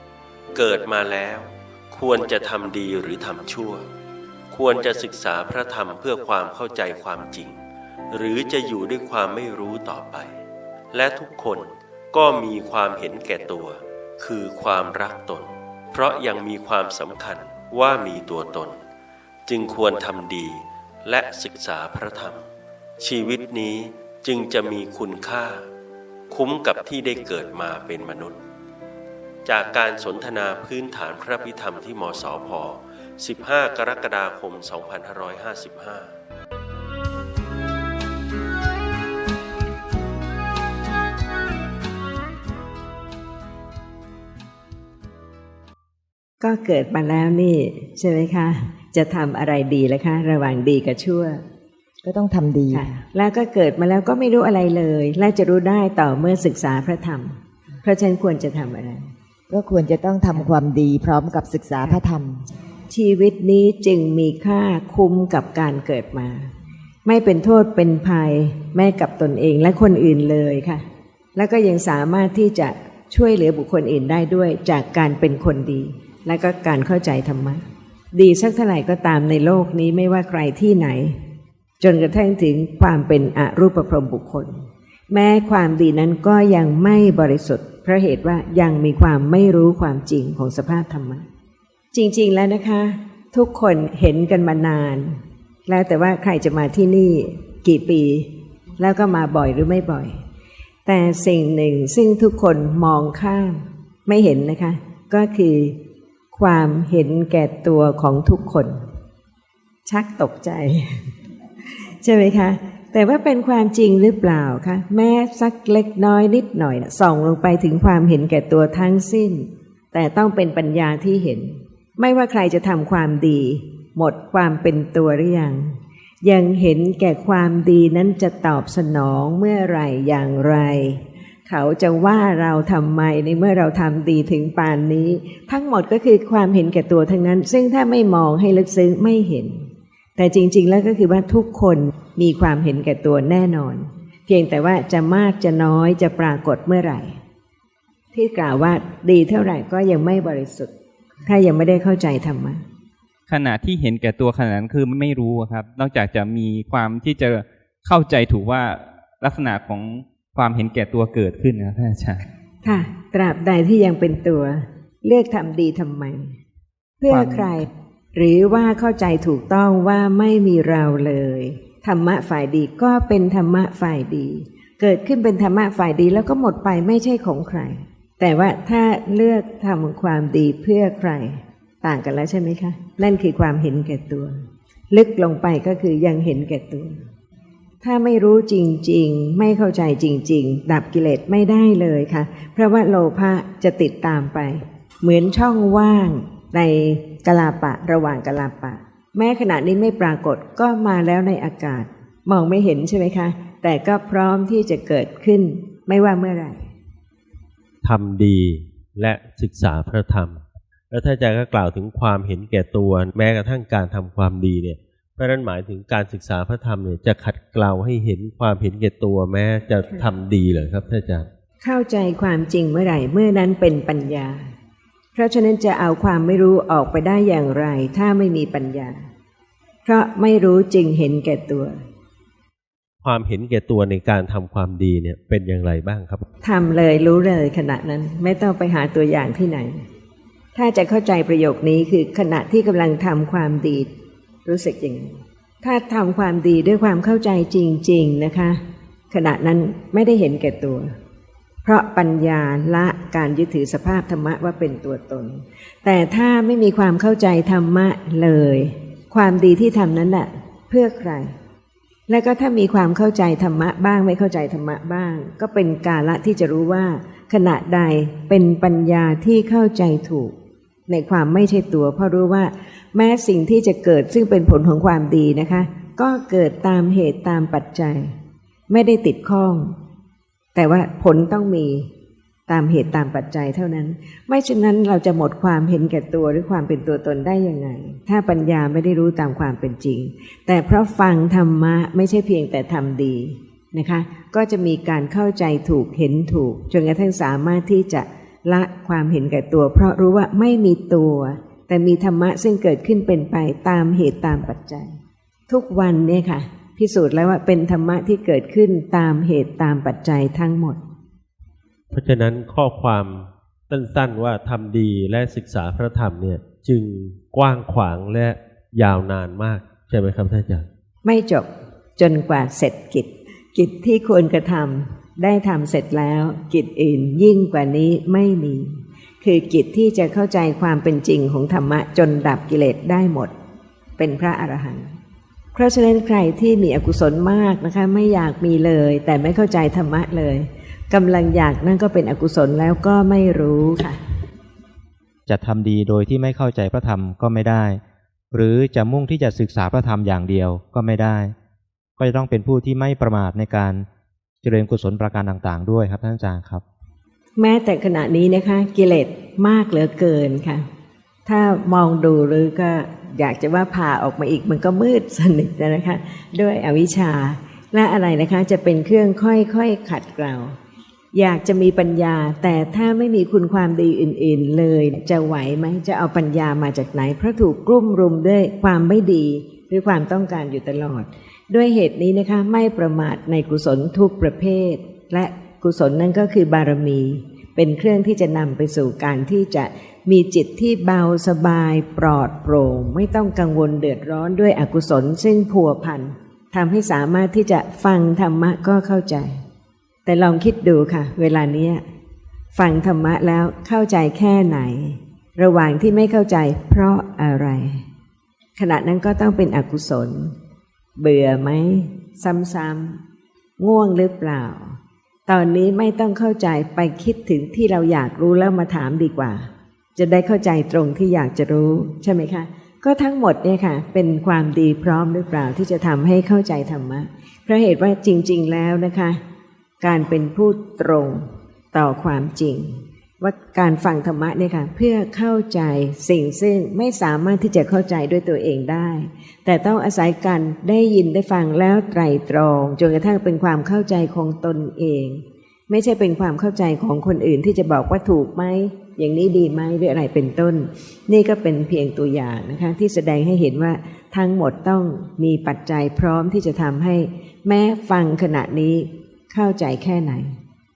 เกิดมาแล้วควรจะทำดีหรือทำชั่ว ควรจะศึกษาพระธรรมเพื่อความเข้าใจความจริง หรือจะอยู่ด้วยความไม่รู้ต่อไป และทุกคนก็มีความเห็นแก่ตัว คือความรักตน เพราะยังมีความสำคัญว่ามีตัวตน จึงควรทำดีและศึกษาพระธรรม ชีวิตนี้จึงจะมีคุณค่า คุ้มกับที่ได้เกิดมาเป็นมนุษย์ จากการสนทนาพื้นฐานพระพิธรรมที่มสพ15 กรกฎาคม 2555ก็เกิดมาแล้วนี่ใช่ไหมคะ จะทำอะไรดีล่ะคะ ระหว่างดีกับชั่ว ก็ต้องทำดีค่ะแล้วก็เกิดมาแล้วก็ไม่รู้อะไรเลย และจะรู้ได้ต่อเมื่อศึกษาพระธรรม เพราะฉะนั้นควรจะทำอะไร ก็ควรจะต้องทำความดีพร้อมกับศึกษาพระธรรม ชีวิตนี้จึงมีค่าคุ้มกับการเกิดมา ไม่เป็นโทษเป็นภัยแม้กับตนเองและคนอื่นเลยค่ะ แล้วก็ยังสามารถที่จะช่วยเหลือบุคคลอื่นได้ด้วยจากการเป็นคนดี และก็การเข้าใจธรรมะ ดีสักเท่าไหร่ก็ตามในโลกนี้ไม่ว่าใครที่ไหน จนกระทั่งถึงความเป็นอรูปพรหมบุคคล แม้ความดีนั้นก็ยังไม่บริสุทธิ์เพราะเหตุว่ายังมีความไม่รู้ความจริงของสภาพธรรมะ จริง ๆ แล้วนะคะ ทุกคนเห็นกันมานาน แล้วแต่ว่าใครจะมาที่นี่กี่ปี แล้วก็มาบ่อยหรือไม่บ่อย แต่สิ่งหนึ่งซึ่งทุกคนมองข้ามไม่เห็นนะคะ ก็คือความเห็นแก่ตัวของทุกคน ชักตกใจ ใช่ไหมคะ แต่ว่าเป็นความจริงหรือเปล่าคะแม้สักเล็กน้อยนิดหน่อยนะส่องลงไปถึงความเห็นแก่ตัวทั้งสิ้น แต่ต้องเป็นปัญญาที่เห็น ไม่ว่าใครจะทำความดี หมดความเป็นตัวหรือยังยังเห็นแก่ความดีนั้นจะตอบสนองเมื่อไหร่อย่างไร เขาจะว่าเราทำไมในเมื่อเราทำดีถึงปานนี้ ทั้งหมดก็คือความเห็นแก่ตัวทั้งนั้น ซึ่งถ้าไม่มองให้ลึกซึ้งไม่เห็น แต่จริง ๆ แล้วก็คือว่าทุกคนมีความเห็นแก่ตัวแน่นอน เพียงแต่ว่าจะมากจะน้อยจะปรากฏเมื่อไหร่ ที่กล่าวว่าดีเท่าไหร่ก็ยังไม่บริสุทธิ์ ถ้ายังไม่ได้เข้าใจธรรมะขณะที่เห็นแก่ตัวขนาดนั้นคือไม่รู้อะครับ นอกจากจะมีความที่จะเข้าใจถูกว่าลักษณะของความเห็นแก่ตัวเกิดขึ้นนะท่านอาจารย์ค่ะ ตราบใดที่ยังเป็นตัว เลือกทำดีทำไม เพื่อความใคร หรือว่าเข้าใจถูกต้องว่าไม่มีเราเลย ธรรมะฝ่ายดีก็เป็นธรรมะฝ่ายดี เกิดขึ้นเป็นธรรมะฝ่ายดีแล้วก็หมดไปไม่ใช่ของใคร แต่ว่าถ้าเลือกทำความดีเพื่อใคร ต่างกันแล้วใช่ไหมคะ นั่นคือความเห็นแก่ตัว ลึกลงไปก็คือยังเห็นแก่ตัว ถ้าไม่รู้จริง ๆ ไม่เข้าใจจริง ๆ ดับกิเลสไม่ได้เลยค่ะ เพราะว่าโลภะจะติดตามไป เหมือนช่องว่างใน กลาปะระหว่างกลาปะ แม้ขณะนี้ไม่ปรากฏก็มาแล้วในอากาศ มองไม่เห็นใช่ไหมคะ แต่ก็พร้อมที่จะเกิดขึ้นไม่ว่าเมื่อไหร่ทำดีและศึกษาพระธรรม แล้วท่านอาจารย์ก็กล่าวถึงความเห็นแก่ตัวแม้กระทั่งการทำความดีเนี่ยเพราะฉะนั้นหมายถึงการศึกษาพระธรรมเนี่ยจะขัดเกลาให้เห็นความเห็นแก่ตัวแม้จะทำดีเหรอครับท่านอาจารย์เข้าใจความจริงเมื่อไหร่เมื่อนั้นเป็นปัญญา เพราะฉะนั้นจะเอาความไม่รู้ออกไปได้อย่างไร ถ้าไม่มีปัญญา เพราะไม่รู้จริงเห็นแก่ตัว ความเห็นแก่ตัวในการทำความดีเนี่ยเป็นอย่างไรบ้างครับทำเลยรู้เลยขณะนั้นไม่ต้องไปหาตัวอย่างที่ไหน ถ้าจะเข้าใจประโยคนี้คือขณะที่กำลังทำความดี รู้สึกอย่างนี้ถ้าทำความดีด้วยความเข้าใจจริง ๆนะคะ ขณะนั้นไม่ได้เห็นแก่ตัว เพราะปัญญาละการยึดถือสภาพธรรมะว่าเป็นตัวตน แต่ถ้าไม่มีความเข้าใจธรรมะเลย ความดีที่ทำนั้นแหละเพื่อใคร แล้วก็ถ้ามีความเข้าใจธรรมะบ้างไม่เข้าใจธรรมะบ้าง ก็เป็นกาละที่จะรู้ว่า ขณะใดเป็นปัญญาที่เข้าใจถูก ในความไม่ใช่ตัว เพราะรู้ว่า แม้สิ่งที่จะเกิดซึ่งเป็นผลของความดีนะคะ ก็เกิดตามเหตุตามปัจจัย ไม่ได้ติดข้อง แต่ว่าผลต้องมีตามเหตุตามปัจจัยเท่านั้น ไม่เช่นนั้นเราจะหมดความเห็นแก่ตัวหรือความเป็นตัวตนได้ยังไง ถ้าปัญญาไม่ได้รู้ตามความเป็นจริง แต่เพราะฟังธรรมะไม่ใช่เพียงแต่ทำดีนะคะ ก็จะมีการเข้าใจถูกเห็นถูกจนกระทั่งสามารถที่จะละความเห็นแก่ตัว เพราะรู้ว่าไม่มีตัว แต่มีธรรมะซึ่งเกิดขึ้นเป็นไปตามเหตุตามปัจจัย ทุกวันเนี่ยค่ะ พิสูจน์แล้วว่าเป็นธรรมะที่เกิดขึ้นตามเหตุตามปัจจัยทั้งหมด เพราะฉะนั้นข้อความสั้นๆว่าทำดีและศึกษาพระธรรมเนี่ยจึงกว้างขวางและยาวนานมาก ใช่ไหมครับท่านอาจารย์ไม่จบจนกว่าเสร็จกิจ กิจที่ควรกระทำได้ทำเสร็จแล้ว กิจอื่นยิ่งกว่านี้ไม่มี คือกิจที่จะเข้าใจความเป็นจริงของธรรมะจนดับกิเลสได้หมด เป็นพระอรหันต์ เพราะฉะนั้นใครที่มีอกุศลมากนะคะ ไม่อยากมีเลย แต่ไม่เข้าใจธรรมะเลยกำลังอยากนั่นก็เป็นอกุศลแล้วก็ไม่รู้ค่ะ จะทำดีโดยที่ไม่เข้าใจพระธรรมก็ไม่ได้ หรือจะมุ่งที่จะศึกษาพระธรรมอย่างเดียวก็ไม่ได้ ก็จะต้องเป็นผู้ที่ไม่ประมาทในการเจริญกุศลประการต่างๆ ด้วยครับท่านอาจารย์ครับ แม้แต่ขณะนี้นะคะกิเลสมากเหลือเกินค่ะ ถ้ามองดูหรือก็อยากจะว่าผ่าออกมาอีกมันก็มืดสนิทนะคะ ด้วยอวิชชาและอะไรนะคะจะเป็นเครื่องค่อยๆขัดเกลาอยากจะมีปัญญา แต่ถ้าไม่มีคุณความดีอื่น ๆ เลย จะไหวไหมจะเอาปัญญามาจากไหน เพราะถูกกลุ่มรุมด้วยความไม่ดีหรือความต้องการอยู่ตลอด ด้วยเหตุนี้นะคะไม่ประมาทในกุศลทุกประเภท และกุศลนั่นก็คือบารมี เป็นเครื่องที่จะนำไปสู่การที่จะมีจิตที่เบาสบายปลอดโปร่ง ไม่ต้องกังวลเดือดร้อนด้วยอกุศลซึ่งพัวพันทำให้สามารถที่จะฟังธรรมะก็เข้าใจ แต่ลองคิดดูค่ะ เวลานี้ฟังธรรมะแล้วเข้าใจแค่ไหน ระหว่างที่ไม่เข้าใจเพราะอะไร ขณะนั้นก็ต้องเป็นอกุศล เบื่อไหม ซ้ำๆง่วงหรือเปล่า ตอนนี้ไม่ต้องเข้าใจไปคิดถึงที่เราอยากรู้แล้วมาถามดีกว่า จะได้เข้าใจตรงที่อยากจะรู้ใช่ไหมคะ ก็ทั้งหมดเนี่ยค่ะ เป็นความดีพร้อมหรือเปล่าที่จะทำให้เข้าใจธรรมะเพราะเหตุว่าจริง ๆ แล้วนะคะ การเป็นผู้ตรงต่อความจริง ว่าการฟังธรรมะเนี่ยค่ะเพื่อเข้าใจสิ่งซึ่งไม่สามารถที่จะเข้าใจด้วยตัวเองได้ แต่ต้องอาศัยการได้ยินได้ฟังแล้วไตรตรองจนกระทั่งเป็นความเข้าใจของตนเอง ไม่ใช่เป็นความเข้าใจของคนอื่นที่จะบอกว่าถูกไหมอย่างนี้ดีไหมหรืออะไรเป็นต้น นี่ก็เป็นเพียงตัวอย่างนะคะที่แสดงให้เห็นว่าทั้งหมดต้องมีปัจจัยพร้อมที่จะทำให้ แม้ฟังขณะนี้เข้าใจแค่ไหน